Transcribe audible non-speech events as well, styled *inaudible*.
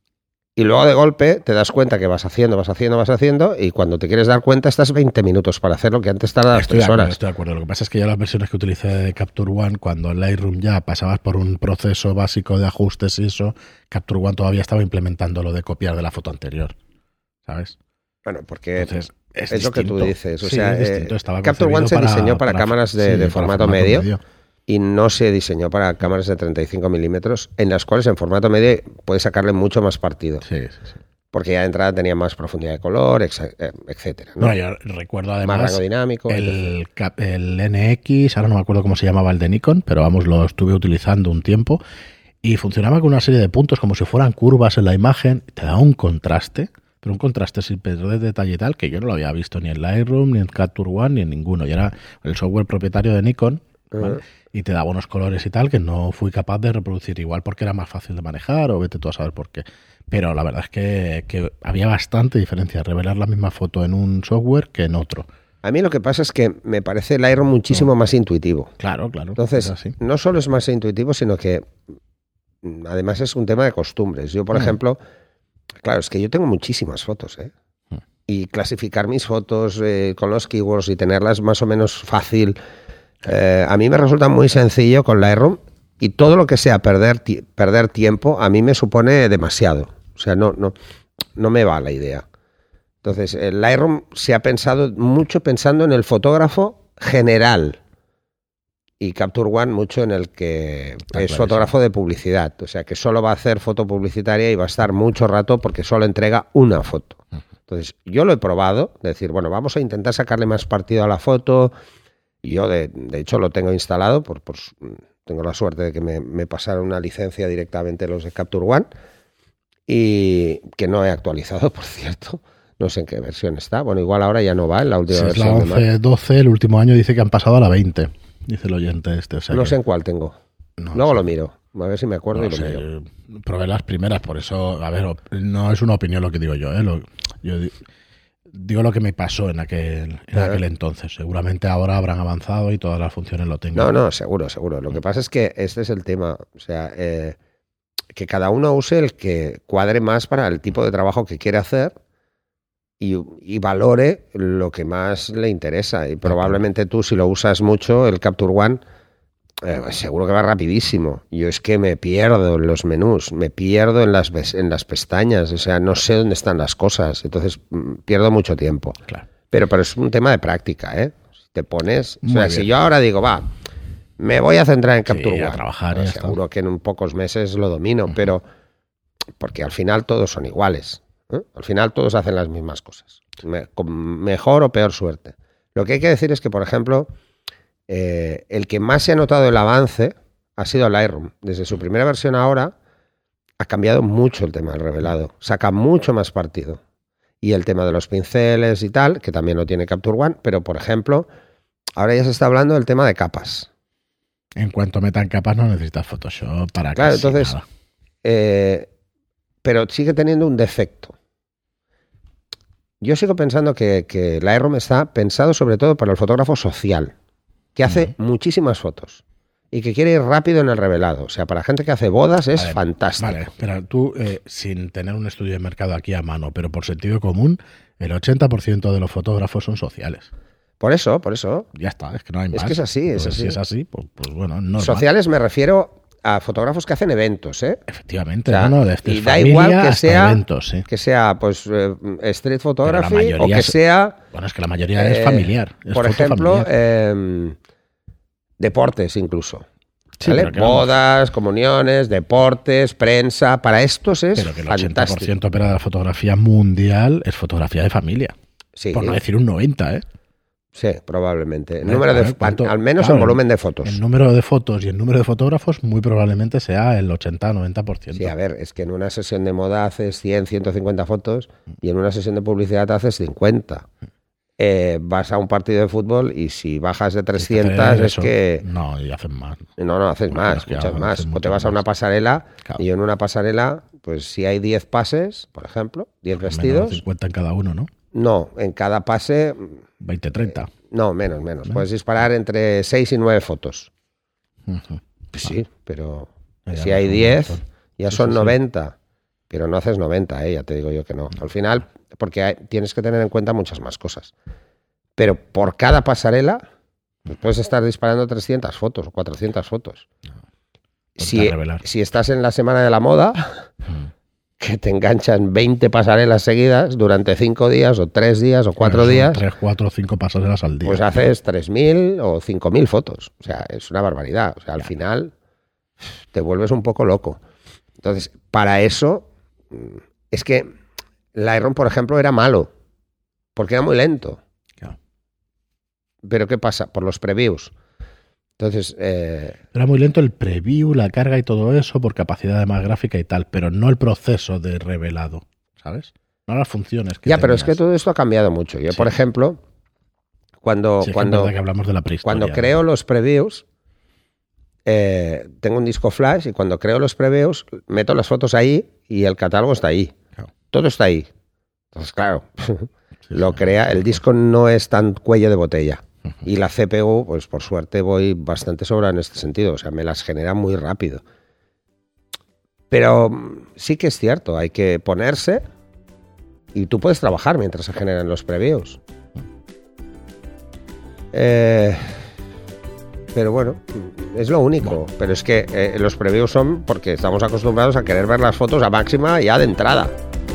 Y luego de golpe te das cuenta que vas haciendo, vas haciendo, vas haciendo, y cuando te quieres dar cuenta estás 20 minutos para hacer lo que antes tardabas Estoy de, 3 acuerdo, horas. estoy de acuerdo. Lo que pasa es que ya las versiones que utilicé de Capture One, cuando en Lightroom ya pasabas por un proceso básico de ajustes y eso, Capture One todavía estaba implementando lo de copiar de la foto anterior. ¿Sabes? Bueno, porque Entonces, es, es lo que tú dices. O Sí, sea, es eh, Capture One se diseñó para cámaras de- sí, de formato medio. Y no se diseñó para cámaras de 35 milímetros, en las cuales en formato medio puedes sacarle mucho más partido, Sí, sí, sí. porque ya de entrada tenía más profundidad de color, eh, etcétera. ¿no? Yo recuerdo más además rango dinámico. el, cap- el NX, ahora no me acuerdo cómo se llamaba el de Nikon, pero vamos, lo estuve utilizando un tiempo y funcionaba con una serie de puntos como si fueran curvas en la imagen, te daba un contraste, pero un contraste sin perder detalle y tal, que yo no lo había visto ni en Lightroom, ni en Capture One, ni en ninguno. Y era el software propietario de Nikon, y te daba unos colores y tal que no fui capaz de reproducir igual porque era más fácil de manejar o vete tú a saber por qué. Pero la verdad es que, que había bastante diferencia revelar la misma foto en un software que en otro. A mí lo que pasa es que me parece el Lightroom muchísimo más intuitivo. Claro, claro. Entonces, no solo es más intuitivo, sino que mm, además es un tema de costumbres. Yo, por Mm. ejemplo, claro, es que yo tengo muchísimas fotos, ¿eh? Mm. Y clasificar mis fotos eh, con los keywords y tenerlas más o menos fácil, eh, a mí me resulta muy sencillo con Lightroom y todo lo que sea perder, perder tiempo a mí me supone demasiado. O sea, no, no, no me va la idea. Entonces, el Lightroom se ha pensado mucho pensando en el fotógrafo general y Capture One mucho en el que Está es clarísimo. fotógrafo de publicidad. O sea, que solo va a hacer foto publicitaria y va a estar mucho rato porque solo entrega una foto. Entonces, yo lo he probado, de decir, bueno, vamos a intentar sacarle más partido a la foto. Yo, de, de hecho, lo tengo instalado, por, tengo la suerte de que me, me pasaron una licencia directamente los de Capture One y que no he actualizado, *laughs* por cierto. No sé en qué versión está. Bueno, igual ahora ya no va en la última Si es la versión. de Mac. 11, 12, el último año dice que han pasado a la 20, dice el oyente este. o sea No que- sé en cuál tengo. no Luego sé. lo miro. A ver si me acuerdo No y lo sé, miro. probé las primeras, por eso, a ver, no es una opinión lo que digo yo, ¿eh? Lo- yo digo lo que me pasó en aquel, en aquel entonces. Seguramente ahora habrán avanzado y todas las funciones lo tengan. No, no, seguro, seguro. Lo que pasa es que este es el tema. O sea, eh, que cada uno use el que cuadre más para el tipo de trabajo que quiere hacer y, y valore lo que más le interesa. Y probablemente tú, si lo usas mucho, el Capture One, eh, seguro que va rapidísimo. Yo es que me pierdo en los menús, me pierdo en las, en las pestañas, o sea, no sé dónde están las cosas. Entonces, mm, pierdo mucho tiempo. Claro. Pero, pero es un tema de práctica, ¿eh? Si te pones. O sea, bien. si yo ahora digo, va, me voy a centrar en Sí, Capture a One. trabajar pues seguro que en un pocos meses lo domino, pero. Porque al final todos son iguales. ¿eh? Al final todos hacen las mismas cosas. Me- con mejor o peor suerte. Lo que hay que decir es que, por ejemplo, eh, el que más se ha notado el avance ha sido Lightroom. Desde su primera versión ahora ha cambiado mucho el tema del revelado. Saca mucho más partido. y el tema de los pinceles y tal, que también lo tiene Capture One, pero por ejemplo, ahora ya se está hablando del tema de capas. En cuanto metan capas no necesitas Photoshop para Claro, casi entonces, nada. Eh, pero sigue teniendo un defecto. Yo sigo pensando que, que Lightroom está pensado sobre todo para el fotógrafo social, que hace muchísimas fotos y que quiere ir rápido en el revelado. O sea, para gente que hace bodas es Vale, fantástico. Vale, pero tú, eh, sin tener un estudio de mercado aquí a mano, pero por sentido común, el 80% de los fotógrafos son sociales. Por eso, por eso. Ya está, es que no hay Es más. que es así, es así. Si es así, pues, pues bueno, es normal. Sociales me refiero a fotógrafos que hacen eventos, ¿eh? Efectivamente, O sea, no, no, desde y da igual que sea- eventos. Que sea, pues, eh, street photography o que es- sea, Bueno, es que la mayoría es eh, familiar. es por ejemplo, familiar. eh, deportes incluso. Sí, ¿vale? Bodas, comuniones, deportes, prensa. Para estos es pero que el fantástico. 80% pero de la fotografía mundial es fotografía de familia. Sí, Por no decir un 90, ¿eh? Sí, probablemente. El número de, ¿cuánto? al menos Claro, en volumen de fotos. El número de fotos y el número de fotógrafos muy probablemente sea el 80-90%. Sí, a ver, es que en una sesión de moda haces 100, 150 fotos y en una sesión de publicidad haces 50. Eh, vas a un partido de fútbol y si bajas de 300 Hacer es que... No, y hacen más. No, no, haces más, muchas más. O te vas a una pasarela Claro. y en una pasarela, pues si hay 10 pases, por ejemplo, 10 Menos vestidos, 50 en cada uno, ¿no? no, en cada pase, 20-30. no, menos, menos. Puedes disparar entre 6 y 9 fotos. Ujú. Pues sí, pero Ya si no hay son un 10, montón. ya son sí, sí. 90. Pero no haces 90, ¿eh? ya te digo yo que no. Al final, porque hay- tienes que tener en cuenta muchas más cosas. Pero por cada pasarela, pues puedes estar disparando 300 fotos o 400 fotos. Ponte Si, si estás en la semana de la moda, Mm. *laughs* que te enganchan 20 pasarelas seguidas durante 5 días o 3 días o 4 Son días, tres, cuatro, cinco pasarelas al día. pues haces 3.000 o 5.000 fotos. O sea, es una barbaridad. O sea, al final te vuelves un poco loco. Entonces, para eso, mm, es que Lightroom, por ejemplo, era malo, porque era muy lento. Claro. Pero ¿qué pasa? Por los previews. Entonces, eh, Era muy lento el preview, la carga y todo eso por capacidad de más gráfica y tal, pero no el proceso de revelado, ¿sabes? No las funciones que ya, pero es que todo esto ha cambiado mucho. Yo, Sí. por ejemplo, cuando, Sí, cuando, verdad que hablamos de la prehistoria. Cuando creo los previews, eh, tengo un disco flash y cuando creo los previews, meto las fotos ahí y el catálogo está ahí. Claro. Todo está ahí. Entonces, claro, *laughs* Sí, lo crea, el disco no es tan cuello de botella. Y la CPU, pues por suerte voy bastante sobra en este sentido, o sea, me las genera muy rápido. Pero mm, sí que es cierto, hay que ponerse y tú puedes trabajar mientras se generan los previews. Eh, pero bueno, es lo único. Pero es que eh, los previews son porque estamos acostumbrados a querer ver las fotos a máxima ya de entrada.